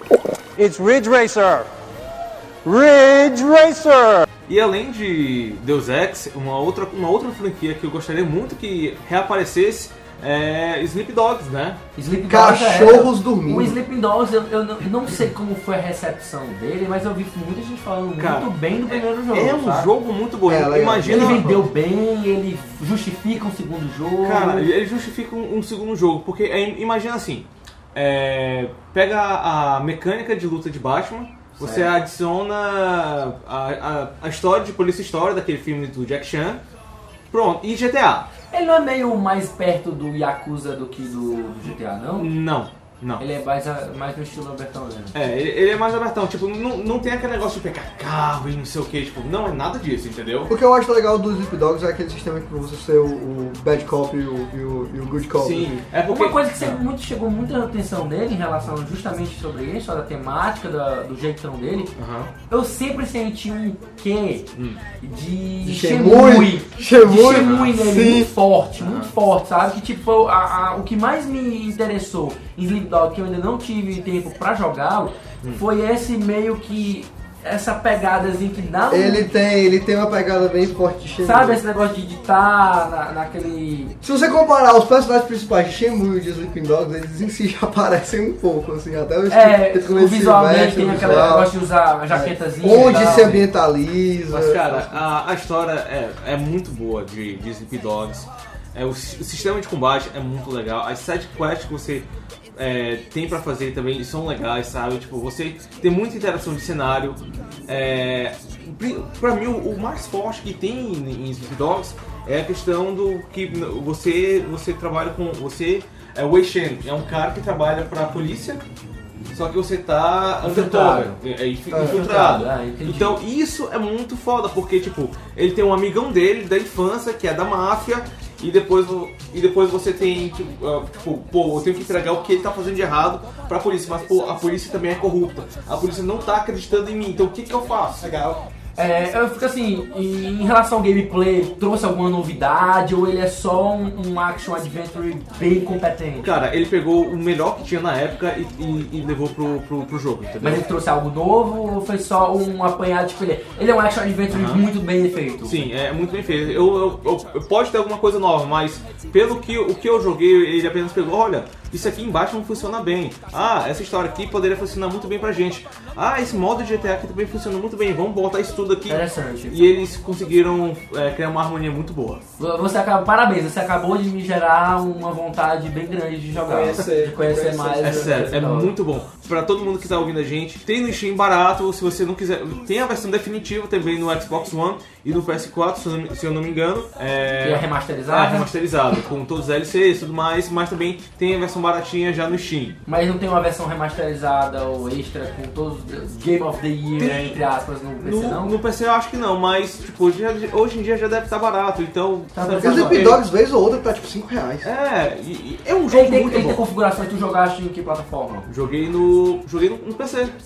It's Ridge Racer. Ridge Racer. E além de Deus Ex, uma outra, uma outra franquia que eu gostaria muito que reaparecesse é Sleep Dogs, né? Sleep Cachorros é- dormindo. O Sleeping Dogs, eu, eu não, eu não sei como foi a recepção dele, mas eu vi muita gente falando Cara, muito bem do primeiro jogo. é um sabe? jogo muito bom. É, legal. Imagina. Ele vendeu bem, ele justifica um segundo jogo. Cara, ele justifica um, um segundo jogo, porque é, imagina assim: é, pega a, a mecânica de luta de Batman, você adiciona a, a, a história de Polícia História, daquele filme do Jack Chan, pronto, e GTA. Ele não é meio mais perto do Yakuza do que do, do GTA, não? Não, não. Ele é mais, a- mais no estilo Albertão mesmo. É, ele ele é mais abertão, tipo, não, não tem aquele negócio de pegar carro e não sei o que, tipo, não é nada disso, entendeu? O que eu acho legal dos Sleep Dogs é aquele sistema que você ser o, o Bad Cop e o, e o- e o Good Cop. Sim, é porque... Uma coisa que sempre muito, chegou muita atenção dele em relação justamente sobre isso, a temática, da- do jeitão dele, Aham. eu sempre senti um quê Hum. de, De Shemui. Shemui. De Shemui, Shemui nele, sim. muito forte, Ah. muito forte, sabe? Que tipo, a- a- o que mais me interessou em Sleep Dog, que eu ainda não tive tempo pra jogá-lo, Hum. foi esse meio que. Essa pegada assim que dá um- Ele tem, ele tem uma pegada bem forte de Shenmue. Sabe esse negócio de estar na, naquele. Se você comparar os personagens principais de Shenmue e de Sleeping Dogs, eles em si já parecem um pouco, assim, até o É, jeito como o eles se visualmente vestem, tem o aquele visual. É. negócio de usar a jaquetazinha. e Onde tal. se ambientaliza. Mas, cara, a, a história é, é muito boa de, de Sleep Dogs. É, o, si- o sistema de combate é muito legal. As side quests que você é, tem pra fazer também são legais, sabe? Tipo, você tem muita interação de cenário. É, pri- pra mim, o, o mais forte que tem em, em Sleep Dogs é a questão do que n- você, você trabalha com... Você é o Shen, é um cara que trabalha pra polícia. Só que você tá Infiltrado. undercover, é, é infi- Ah, infiltrado. ah, entendi. então então, isso é muito foda, porque, tipo, ele tem um amigão dele da infância, que é da máfia, e depois, vo- e depois você tem, tipo, ah, tipo, pô, eu tenho que entregar o que ele tá fazendo de errado pra polícia, mas, pô, a polícia também é corrupta. A polícia não tá acreditando em mim, então o que que eu faço? Legal. É, eu fico assim, em em relação ao gameplay, trouxe alguma novidade ou ele é só um, um action adventure bem competente? Cara, ele pegou o melhor que tinha na época e, e- e levou pro, pro, pro jogo, entendeu? Mas ele trouxe algo novo ou foi só um apanhado de colher? Ele é um action adventure muito bem feito. Sim, é muito bem feito. Eu, eu, eu- eu- pode ter alguma coisa nova, mas pelo que o que eu joguei, ele apenas pegou, olha, isso aqui embaixo não funciona bem. Ah, essa história aqui poderia funcionar muito bem pra gente. Ah, esse modo de GTA aqui também funciona muito bem. Vamos botar isso tudo aqui. Interessante. E eles conseguiram é, criar uma harmonia muito boa. Você acaba, parabéns, você acabou de me gerar uma vontade bem grande de jogar, Conhecer, de conhecer, conhecer. mais. É o- sério, é o- muito bom. Pra todo mundo que tá ouvindo a gente, tem no Steam barato, se você não quiser. Tem a versão definitiva também no Xbox One e no PS4, se eu não, se eu não me engano. É, E é remasterizado? É, remasterizado, com todos os LCs e tudo mais, mas também tem a versão baratinha já no Steam. Mas não tem uma versão remasterizada ou extra com todos os Game of the Year, Tem. entre aspas, no PC, No, não? no PC eu acho que não, mas tipo, já- hoje em dia já deve estar barato, então. Tá sabe, E os barato. Sleep Dogs, vez ou outra, tá tipo 5 reais. É, e- e é um Ele jogo tem, muito ele tem bom. configurações, tu jogaste em que plataforma? Joguei no. Joguei no, no PC.